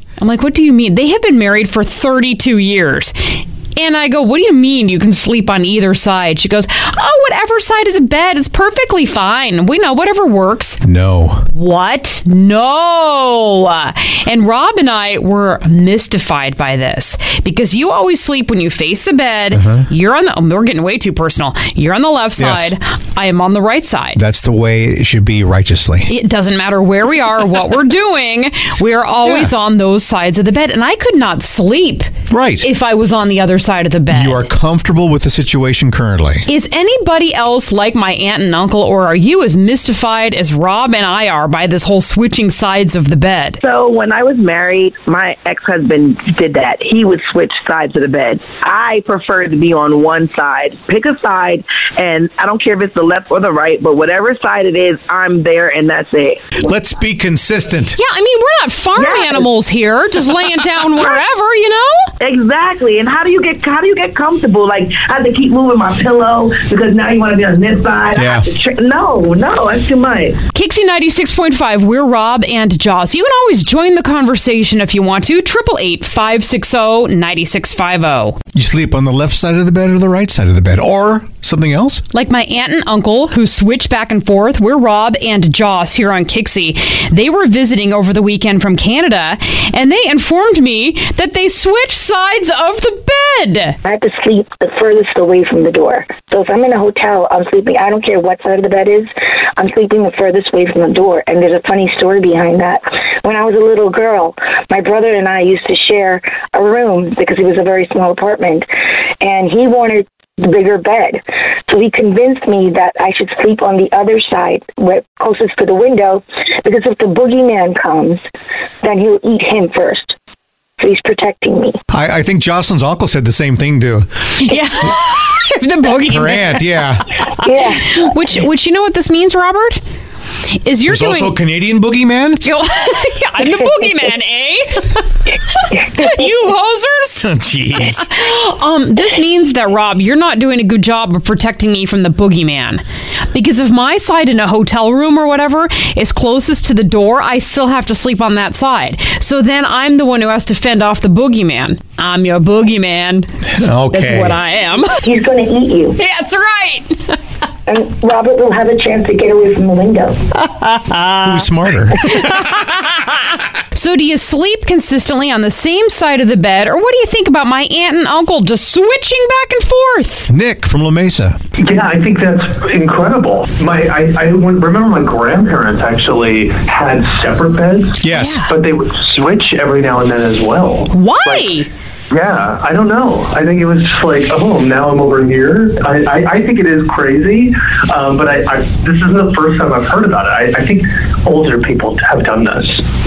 I'm like, what do you mean? They have been married for 32 years. And I go, what do you mean you can sleep on either side? She goes, oh, whatever side of the bed. It's perfectly fine. We know whatever works. No. What? No. And Rob and I were mystified by this because you always sleep when you face the bed. You're on the, oh, we're getting way too personal. You're on the Uh-huh. left Yes. side. I am on the right side. That's the way it should be righteously. It doesn't matter where we are, what we're doing. We are always Yeah. on those sides of the bed. And I could not sleep Right. if I was on the other side of the bed. you are comfortable with the situation currently. is anybody else like my aunt and uncle, or are you as mystified as Rob and I are by this whole switching sides of the bed? So when I was married, my ex-husband did that. He would switch sides of the bed. I prefer to be on one side. Pick a side, and I don't care if it's the left or the right, but whatever side it is, I'm there, and that's it. Let's be consistent. Yeah, I mean, we're not farm Yes. animals here, just laying down wherever, you know? Exactly. And how do you get how do you get comfortable? Like I have to keep moving my pillow because now you want to be on this side. I Yeah. have to tr- no, no, that's too much. Kixie 96.5, we're Rob and Joss. You can always join the conversation if you want to. 888 560 9650. You sleep on the left side of the bed or the right side of the bed, or something else? Like my aunt and uncle who switch back and forth, we're Rob and Joss here on Kixie. They were visiting over the weekend from Canada and they informed me that they switch sides of the bed. I have to sleep the furthest away from the door. So if I'm in a hotel, I'm sleeping. I don't care what side of the bed is. I'm sleeping the furthest away from the door. And there's a funny story behind that. When I was a little girl, my brother and I used to share a room because it was a very small apartment, and he wanted the bigger bed. So he convinced me that I should sleep on the other side, where closest to the window, because if the boogeyman comes, then he'll eat him first. So he's protecting me. I, I think Jocelyn's uncle said the same thing to Yeah. If the her bogeyman. aunt. Yeah. Yeah. Which, which you know what this means, Robert? Is you're There's doing. also a Canadian boogeyman. Yo, yeah, I'm the boogeyman, eh? you hosers. Jeez. Um, this means that Rob, you're not doing a good job of protecting me from the boogeyman, because if my side in a hotel room or whatever is closest to the door, I still have to sleep on that side. So then I'm the one who has to fend off the boogeyman. I'm your boogeyman. Okay. That's what I am. He's going to eat you. That's right. And Robert will have a chance to get away from the window. Who's smarter? So do you sleep consistently on the same side of the bed, or what do you think about my aunt and uncle just switching back and forth? Nick from La Mesa. Yeah, I think that's incredible. My, I, I went- remember my grandparents actually had separate beds. Yes. But they would switch every now and then as well. Why? Like, yeah, I don't know. I think it was just like, oh, now I'm over here. I, I, I think it is crazy, um, but I, I, this isn't the first time I've heard about it. I, I think older people have done this.